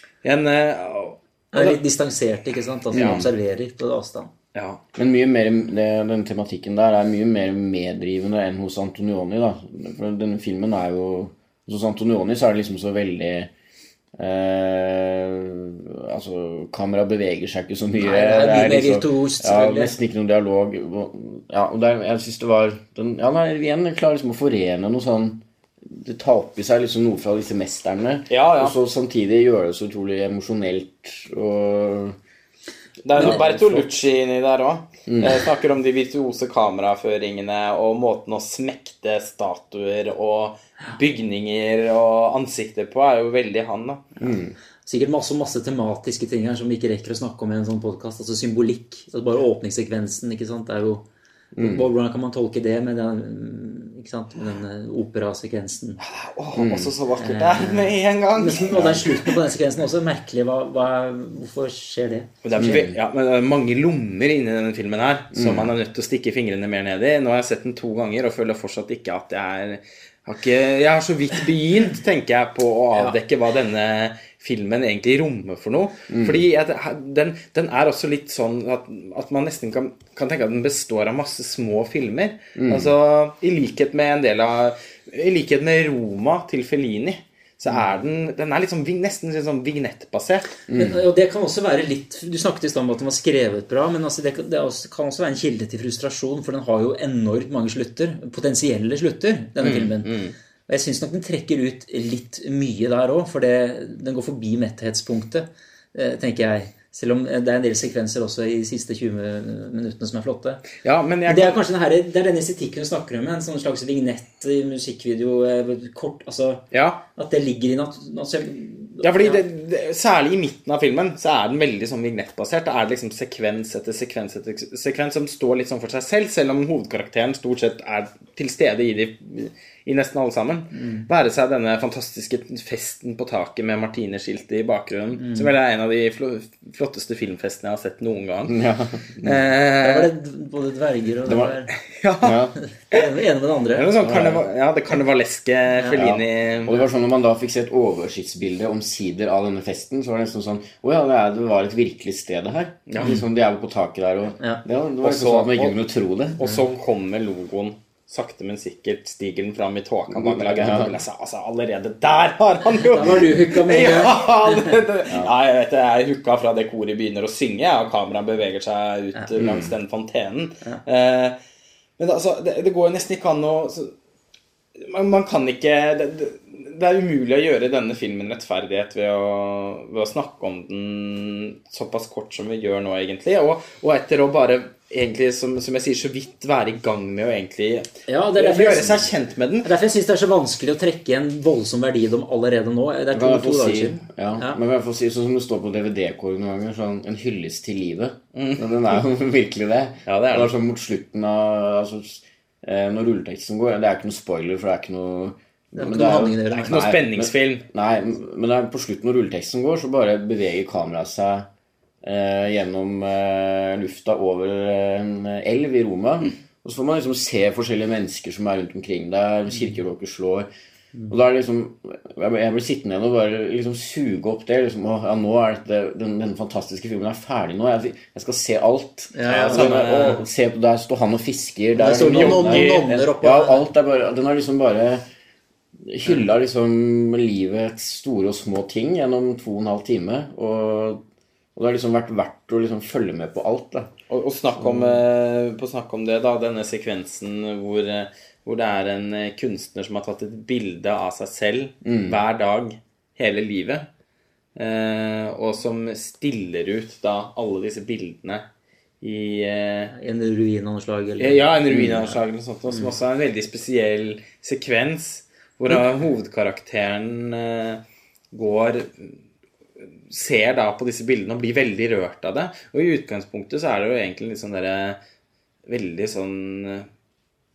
En, eh, og- Han er litt distansert, ikke sant? Altså, Ja. observerer på avstand. Ja. Men mye mer, det, den tematikken der er mye mer meddrivende enn hos Antonioni. da. For denne filmen er jo Hos Antonioni så er det liksom så veldig eh, Altså, kameraet beveger seg ikke så mye. Nei, det er mye mer virtuost, Ja, nesten ikke noen dialog. Ja, og der, jeg synes det var den, Ja, nei, igjen klarer liksom å forene noe sånn Det tar opp i seg liksom noe fra disse mesterne, Ja, ja. og så samtidig gjøre det så utrolig emosjonelt og Det er jo Bertolucci inni der òg. Snakker om de virtuose kameraføringene og måten å smekte statuer og bygninger og ansikter på, er jo veldig han, da. Sikkert masse, masse tematiske ting her som vi ikke rekker å snakke om i en sånn podkast. Altså symbolikk. Altså bare åpningssekvensen, ikke sant. Det er jo Hvordan kan man tolke det med den, ikke sant? Med den operasekvensen? operasekvensen? Åh, også så vakkert det er med en gang. Og det er slutten på den sekvensen også. Merkelig. Hva, hva, hvorfor skjer det? Det er, ja, men det er mange lommer inni denne filmen her som man er nødt til å stikke fingrene mer ned i. Nå har jeg sett den to ganger og føler fortsatt ikke at jeg er har ikke, Jeg har så vidt begynt, tenker jeg, på å avdekke hva denne filmen egentlig rommer for noe. Fordi at den, den er også litt sånn at, at man nesten kan, kan tenke at den består av masse små filmer. Altså i likhet med en del av I likhet med Roma til Fellini. Så er den, den er sånn, nesten sånn vignettbasert. Men, og det kan også være litt Du snakket i stad om at den var skrevet bra, men altså det, kan- det også, kan også være en kilde til frustrasjon, for den har jo enormt mange slutter. Potensielle slutter, denne filmen. Og jeg syns nok den trekker ut litt mye der òg, for det, den går forbi metthetspunktet, eh, tenker jeg. Selv om det er en del sekvenser også i de siste 20 minuttene som er flotte. Ja, men jeg Det er kanskje denne, det er denne estetikken du snakker om, en sånn slags vignett i musikkvideo. eh, Kort, altså Ja, At det ligger i nat altså, Ja, fordi det, det, Særlig i midten av filmen så er den veldig sånn vignettbasert. Da er det liksom sekvens etter sekvens etter sekvens som står litt sånn for seg selv, selv om hovedkarakteren stort sett er til stede i, de, i nesten alle sammen. Være seg denne fantastiske festen på taket med martineskiltet i bakgrunnen, som vel er en av de flo flotteste filmfestene jeg har sett noen gang. Ja. Eh, var det både dverger og det var- var ja. ja. det ene med det andre. Det sånn karneva ja, det karnevaleske Fellini Og det var sånn Når man da fikk se et oversiktsbilde omsider av denne festen, så var det nesten sånn Å ja, det, er, det var et virkelig sted det her. Liksom, de er jo på taket der, og Ja. det var, det var Og så- sånn at man ikke og- kunne tro det. Og så kommer logoen sakte, men sikkert stiger den fram i tåka bak laget. Altså, altså, allerede der har han jo Da var du hooka med en gang. Ja, ja, jeg vet det. Jeg er hooka fra det koret begynner å synge, og kameraet beveger seg ut langs den fontenen. Eh, men altså, det, det går jo nesten ikke an å så, man, man kan ikke det, det, det er umulig å gjøre denne filmen rettferdighet ved å, ved å snakke om den såpass kort som vi gjør nå, egentlig. Og, og etter å bare egentlig, som, som jeg sier, så vidt være i gang med å egentlig Ja, det er gjøre seg kjent med den. er derfor jeg syns det er så vanskelig å trekke en voldsom verdi i dem allerede nå. Det er to, to dager si, siden. ja, Ja. Men i hvert fall si sånn som det står på DVD-kår noen ganger, sånn en hyllest til livet. Men den er jo virkelig det. Mm. Ja, det er det. sånn mot slutten av altså, eh, Når rulleteksten går Det er ikke noe spoiler, for det er ikke noe Det er, det, er. Det er ikke noe Nei, spenningsfilm. Men, nei, men det er på slutten når rulleteksten går, så bare beveger kameraet seg gjennom eh, lufta over en elv i Roma. Og så får man liksom se forskjellige mennesker som er rundt omkring der. Kirkeklokker slår. Og da er det liksom Jeg blir sittende igjen og bare liksom suge opp det. liksom, å, ja, Nå er dette, den, denne fantastiske filmen er ferdig nå. Jeg, jeg skal se alt. Ja, Og se den- og se, der står han og fisker. Der, står er noen nonner oppå Ja, der. alt er bare Den har liksom bare hylla liksom livets store og små ting gjennom to og en halv time. Og, og det har liksom vært verdt å liksom følge med på alt. da. Og, og snakk om, eh, på snakk om det, da, denne sekvensen hvor, eh, hvor det er en eh, kunstner som har tatt et bilde av seg selv hver dag hele livet. Eh, og som stiller ut da alle disse bildene i eh, En ruin av eller Ja, en ruinanslag eller noe sånt, og som også er en veldig spesiell sekvens, hvor da hovedkarakteren eh, går Ser da på disse bildene og blir veldig rørt av det. Og i utgangspunktet så er det jo egentlig litt sånn derre Veldig sånn